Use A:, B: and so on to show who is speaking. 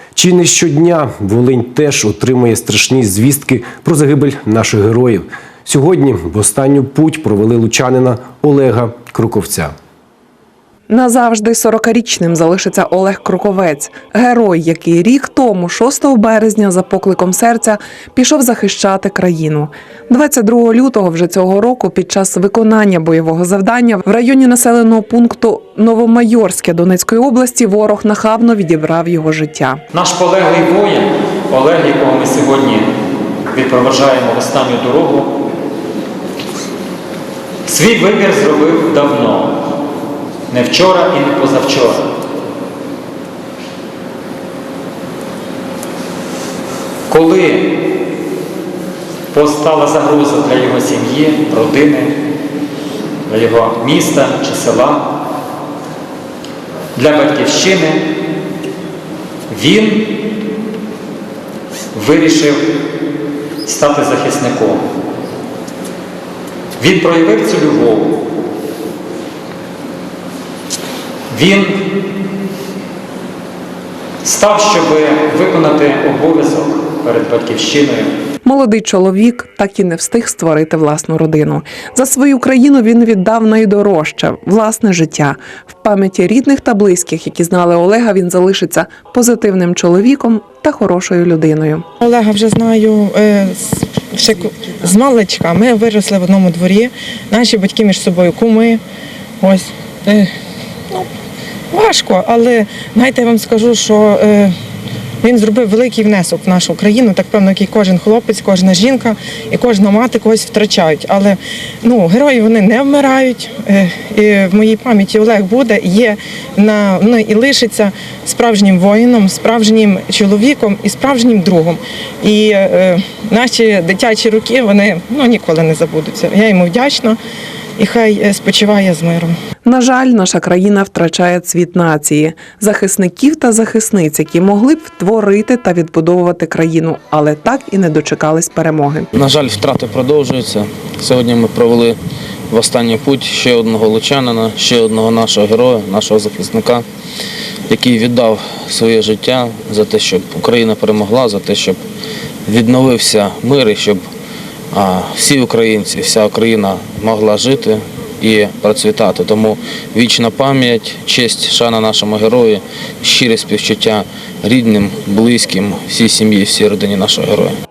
A: Чи не щодня Волинь теж отримує страшні звістки про загибель наших героїв. Сьогодні в останню путь провели лучанина Олега Круковця.
B: Назавжди 40-річним залишиться Олег Круковець, герой, який рік тому, 6 березня, за покликом серця, пішов захищати країну. 22 лютого вже цього року, під час виконання бойового завдання в районі населеного пункту Новомайорське Донецької області, ворог нахабно відібрав його життя.
C: Наш полеглий воїн, Олег, якого ми сьогодні відпроваджаємо в останню дорогу, свій вибір зробив давно, не вчора і не позавчора. Коли постала загроза для його сім'ї, родини, для його міста чи села, для батьківщини, він вирішив стати захисником. Він проявив цю любов. Він став, щоб виконати обов'язок перед батьківщиною.
B: Молодий чоловік так і не встиг створити власну родину. За свою країну він віддав найдорожче власне життя. В пам'яті рідних та близьких, які знали Олега, він залишиться позитивним чоловіком та хорошою людиною.
D: Олега вже знаю е, ще з маличка. Ми виросли в одному дворі. Наші батьки між собою куми. Ось. Е, ну, важко, але знаєте, я вам скажу, що е, він зробив великий внесок в нашу країну, так певно, як і кожен хлопець, кожна жінка і кожна мати когось втрачають. Але ну, герої вони не вмирають. Е, і в моїй пам'яті Олег буде, є на, ну, і лишиться справжнім воїном, справжнім чоловіком і справжнім другом. І е, наші дитячі роки вони ну, ніколи не забудуться. Я йому вдячна і хай е, спочиває з миром.
B: На жаль, наша країна втрачає цвіт нації, захисників та захисниць, які могли б творити та відбудовувати країну, але так і не дочекались перемоги.
E: На жаль, втрати продовжуються. Сьогодні ми провели в останній путь ще одного лучанина, ще одного нашого героя, нашого захисника, який віддав своє життя за те, щоб Україна перемогла, за те, щоб відновився мир і щоб всі українці, вся Україна могла жити і процвітати. Тому вічна пам'ять, честь, шана нашому герою, щире співчуття рідним, близьким, всій сім'ї, всій родині нашого героя.